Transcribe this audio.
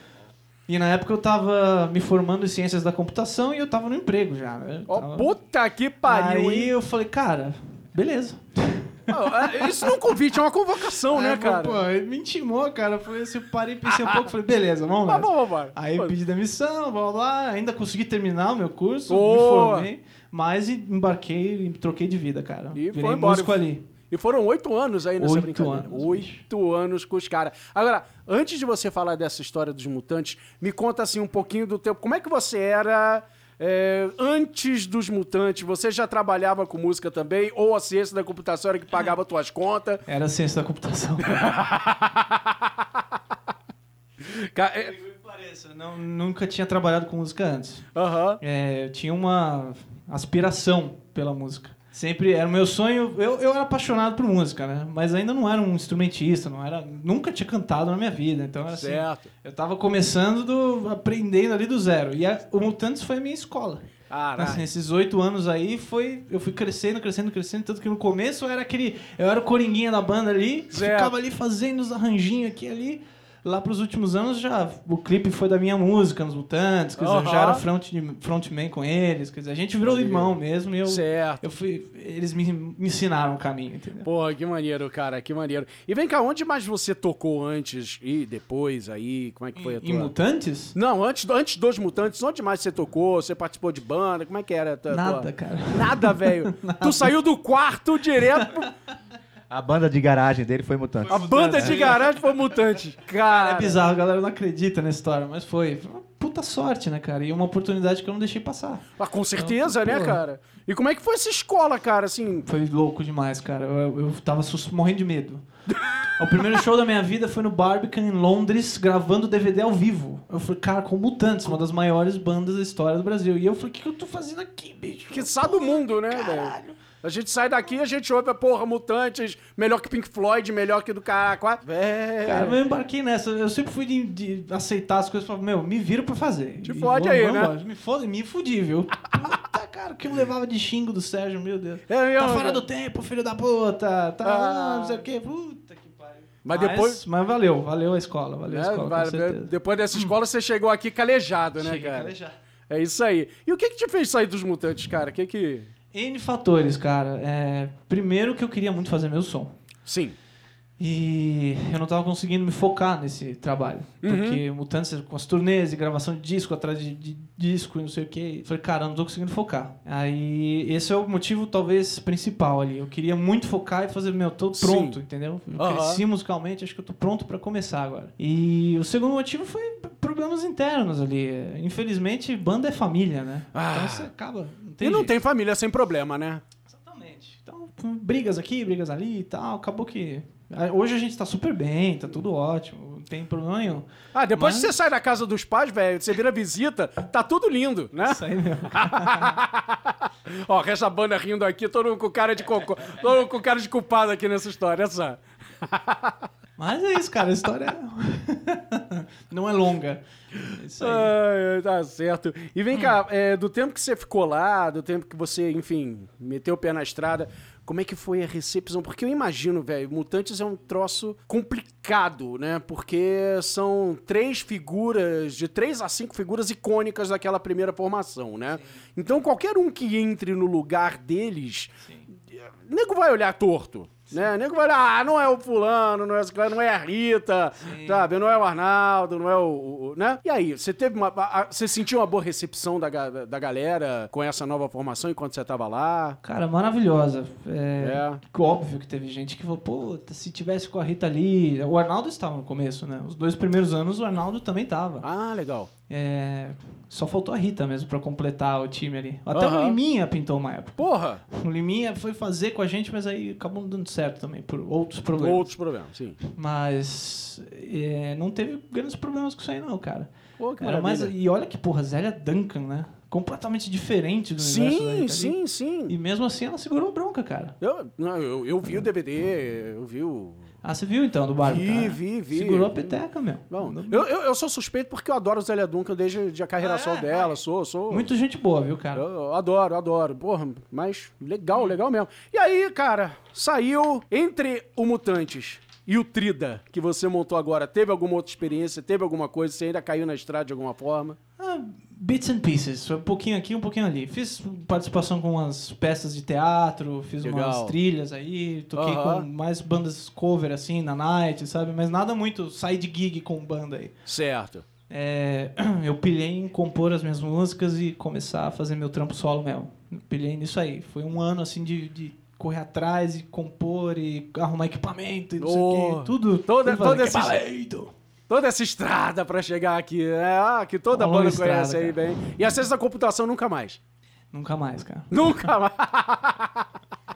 E na época eu tava me formando em ciências da computação e eu tava no emprego já. né? Ó, Tava- puta que pariu, Aí hein? eu falei, cara, beleza. Ah, é, Isso não é um convite, é uma convocação, né, Aí, cara? Pô, ele me intimou, cara. Falei assim, eu parei, pensei um pouco, falei, beleza, vamos Tá lá. bom, vambora. Aí pedi demissão, blá blá. Ainda consegui terminar o meu curso, me Boa. formei. Mas embarquei e troquei de vida, cara. E Virei foi embora. músico ali. E foram oito anos aí nessa Oito brincadeira. anos, Oito anos com os caras. Agora, antes de você falar dessa história dos mutantes, me conta assim um pouquinho do teu. Como é que você era é, antes dos mutantes? Você já trabalhava com música também? Ou a ciência da computação era que pagava tuas contas? Era ciência da computação. Ca- é, Pareça, não, nunca tinha trabalhado com música antes. Aham. É, eu tinha uma aspiração pela música. Sempre era o meu sonho. Eu, eu era apaixonado por música, né? Mas ainda não era um instrumentista, não era, nunca tinha cantado na minha vida. Então era assim. Certo. Eu tava começando, do, aprendendo ali do zero. E a- o Mutantes foi a minha escola. Caralho. Assim, esses oito anos aí foi. Eu fui crescendo, crescendo, crescendo. Tanto que no começo eu era aquele. Eu era o coringuinha da banda ali. Certo. Ficava ali fazendo os arranjinhos aqui ali. Lá pros últimos anos já. O clipe foi da minha música nos Mutantes. Quer dizer, eu já era front, frontman com eles. Quer dizer, a gente virou irmão mesmo. E eu, Certo. eu fui. Eles me, me ensinaram o caminho, entendeu? Porra, que maneiro, cara, que maneiro. E vem cá, onde mais você tocou antes e depois aí? Como é que foi a Em tua... Mutantes? Não, antes, antes dos Mutantes, onde mais você tocou? Você participou de banda? Como é que era? tua- Nada, tua- cara. Nada, velho. Tu saiu do quarto direto. A banda de garagem dele foi mutante. A banda de garagem foi Mutante. É Cara. bizarro, a galera não acredita na história, mas foi. Foi uma puta sorte, né, cara? E uma oportunidade que eu não deixei passar. Ah, com certeza, né, Pô. cara? E como é que foi essa escola, cara? Assim. Foi louco demais, cara. Eu, eu tava morrendo de medo. o primeiro show da minha vida foi no Barbican, em Londres, gravando DVD ao vivo. Eu falei, cara, com Mutantes, uma das maiores bandas da história do Brasil. E eu falei, o que, que eu tô fazendo aqui, bicho? Que sabe do mundo, né, velho? A gente sai daqui e a gente ouve, porra, Mutantes, melhor que Pink Floyd, melhor que do caraca. Velho. Cara, eu embarquei nessa. Eu sempre fui de, de aceitar as coisas e falar, meu, me viro pra fazer. Te E fode aí, né? embora. Me fode, me fudi, viu? Puta, cara, o que eu levava de xingo do Sérgio, meu Deus. É mesmo, tá fora do tempo, filho da puta. Tá, Ah. não sei o quê. Puta que pariu. Mas depois. Mas valeu, valeu a escola, valeu a escola, com certeza. depois dessa escola, você chegou aqui calejado, né, Cheguei a cara? calejar. É isso aí. E o que que te fez sair dos mutantes, cara? O que que. N fatores, cara. É, primeiro que eu queria muito fazer meu som. Sim. E eu não tava conseguindo me focar nesse trabalho. Uhum. Porque Mutantes com as turnês e gravação de disco atrás de, de disco e não sei o quê. Falei, cara, eu não tô conseguindo focar. Aí esse é o motivo talvez principal ali. Eu queria muito focar e fazer, meu, tô Sim. pronto, entendeu? Eu Aham. cresci musicalmente, acho que eu tô pronto pra começar agora. E o segundo motivo foi problemas internos ali. Infelizmente, banda é família, né? Ah. Então você acaba. Não tem e não jeito. tem família sem problema, né? Exatamente. Então, brigas aqui, brigas ali e tal. Acabou que. Ah, Hoje a gente tá super bem, tá tudo ótimo, não tem problema nenhum. Ah, depois Mas- que você sai da casa dos pais, velho, você vira visita, tá tudo lindo, né? Isso aí mesmo. Ó, essa banda rindo aqui, todo mundo com cara de cocô, todo mundo com cara de culpado aqui nessa história, essa. Mas é isso, cara. A história é- não é longa. É isso aí. Tá certo. E vem cá, é, do tempo que você ficou lá, do tempo que você, enfim, meteu o pé na estrada, como é que foi a recepção? Porque eu imagino, velho, Mutantes é um troço complicado, né? Porque são três figuras, de três a cinco figuras icônicas daquela primeira formação, né? Então qualquer um que entre no lugar deles, o nego vai olhar torto. Né? O nego vai olhar, ah, não é o fulano, não é, o ciclano, não é a Rita, sabe? Não é o Arnaldo, não é o. o- né? E aí, você teve uma. você sentiu uma boa recepção da, ga- da galera com essa nova formação enquanto você tava lá? Cara, maravilhosa. É, É. Óbvio que teve gente que falou, pô, se tivesse com a Rita ali. O Arnaldo estava no começo, né? Os dois primeiros anos o Arnaldo também tava. Ah, legal. É, Só faltou a Rita mesmo pra completar o time ali. Até Aham. o Liminha pintou uma época. Porra! O Liminha foi fazer com a gente, mas aí acabou não dando certo também, por outros problemas. Outros problemas, sim. Mas é, não teve grandes problemas com isso aí, não, cara. Pô, que Era mais, e olha que, porra, Zélia Duncan, né? Completamente diferente do universo Sim, Rita Lee. sim, sim. E mesmo assim ela segurou bronca, cara. Eu, não, eu, eu vi o DVD, eu vi o. Ah, você viu então do barco? Vi, cara? vi, vi. Segurou a peteca, meu. Bom, eu, eu, eu sou suspeito porque eu adoro Zélia Duncan desde de a carreira Ah, é? dela, sou, sou. Muito gente boa, viu, cara? Eu, eu adoro, adoro. Porra, mas legal, legal mesmo. E aí, cara, saiu entre o Mutantes e o Trida, que você montou agora. Teve alguma outra experiência? Teve alguma coisa? Você ainda caiu na estrada de alguma forma? Ah, bits and pieces. Um pouquinho aqui, um pouquinho ali. Fiz participação com umas peças de teatro, fiz Legal. umas trilhas aí, toquei Aham. com mais bandas cover, assim, na night, sabe? Mas nada muito side gig com banda aí. Certo. É, eu pilhei em compor as minhas músicas e começar a fazer meu trampo solo mesmo. Pilhei nisso aí. Foi um ano, assim, de... de correr atrás e compor e arrumar equipamento e não sei o Oh, quê. Tudo. toda- tudo todo esse-. Toda essa estrada pra chegar aqui, né? Ah, que toda longa banda estrada, conhece aí cara. bem. E acesso à computação nunca mais. Nunca mais, cara. Nunca mais.